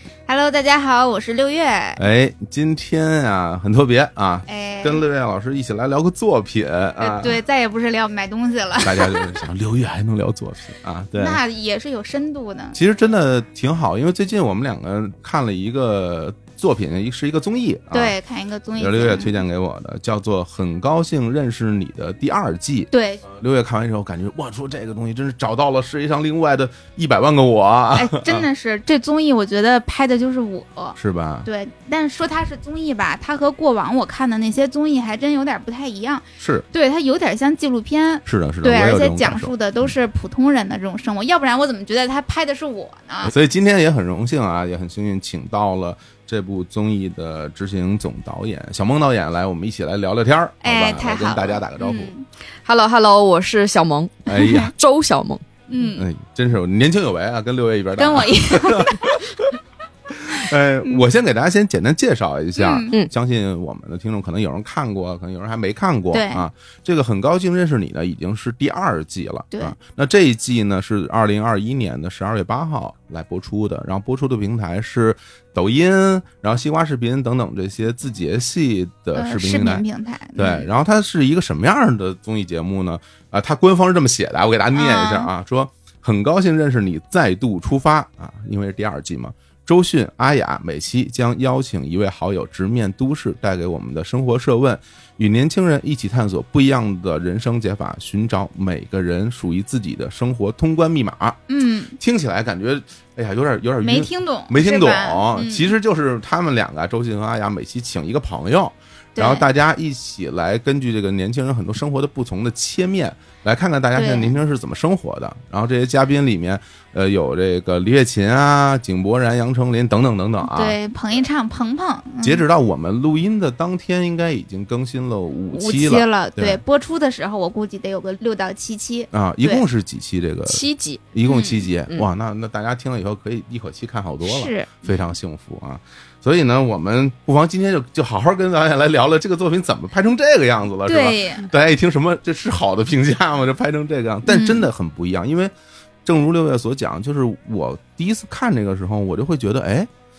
Hello，大家好，我是六月。哎，今天啊很特别啊，哎，跟六月老师一起来聊个作品啊呃。，对，再也不是聊买东西了，大家就是想六月还能聊作品 啊？对，啊那也是有深度的。其实真的挺好，因为最近我们两个看了一个作品，一是一个综艺啊。。对，看一个综艺节有目，六月推荐给我的，叫做《很高兴认识你》的第二季。 对，六月看完之后，感觉哇，说这个东西真是找到了世界上另外的一百万个我啊，哎，真的是这综艺，我觉得拍的就是我。是吧？对，但是说它是综艺吧，它和过往我看的那些综艺还真有点不太一样。是对，它有点像纪录片，是的，是的，对，我也而有这且种讲感受。述的都是普通人的这种生活，要不然我怎么觉得他拍的是我呢？所以今天也很荣幸啊，也很幸运，请到了这部综艺的执行总导演小孟导演来，我们一起来聊聊天儿，好吧？哎，太来好跟了，大家打个招呼。嗯 Hello Hello，我是小萌，哎呀，周小萌。嗯，哎，真是年轻有为啊，跟六 月一边大。跟 我一样。哎，我先给大家先简单介绍一下，嗯嗯相信我们的听众可能有人看过，可能有人还没看过对啊。这个很高兴认识你呢，已经是第二季了。对啊，那这一季呢是二零二一年的十二月八号来播出的，然后播出的平台是抖音，然后西瓜视频等等这些字节系的呃视频视平台频。平台，对嗯，然后它是一个什么样的综艺节目呢？啊，它官方是这么写的，我给大家念一下啊，说很高兴认识你，再度出发啊，因为是第二季嘛。周迅、阿雅每期将邀请一位好友直面都市带给我们的生活设问，与年轻人一起探索不一样的人生解法，寻找每个人属于自己的生活通关密码。嗯，听起来感觉，哎呀，有点有点晕没听懂，没听懂是吧，嗯、其实就是他们两个，周迅和阿雅每期请一个朋友，对然后大家一起来根据这个年轻人很多生活的不同的切面，来看看大家现在对年轻人是怎么生活的。然后这些嘉宾里面，呃，有这个李雪琴啊、井柏然、杨丞琳等等等等啊。对捧一场鹏鹏，嗯截止到我们录音的当天，应该已经更新了五五期嗯期了了，对对，播出的时候我估计得有个六到七期，啊！一对共是几期？这个七集，一共七集。嗯哇，那那大家听了以后可以一口气看好多了。啊是非常幸福啊。所以呢，我们不妨今天就就好好跟导演来聊聊这个作品怎么拍成这个样子了，是吧？对，大家一听什么这是好的评价吗？这拍成这个样，但真的很不一样，因为正如六月所讲，就是我第一次看这个时候，我就会觉得，哎，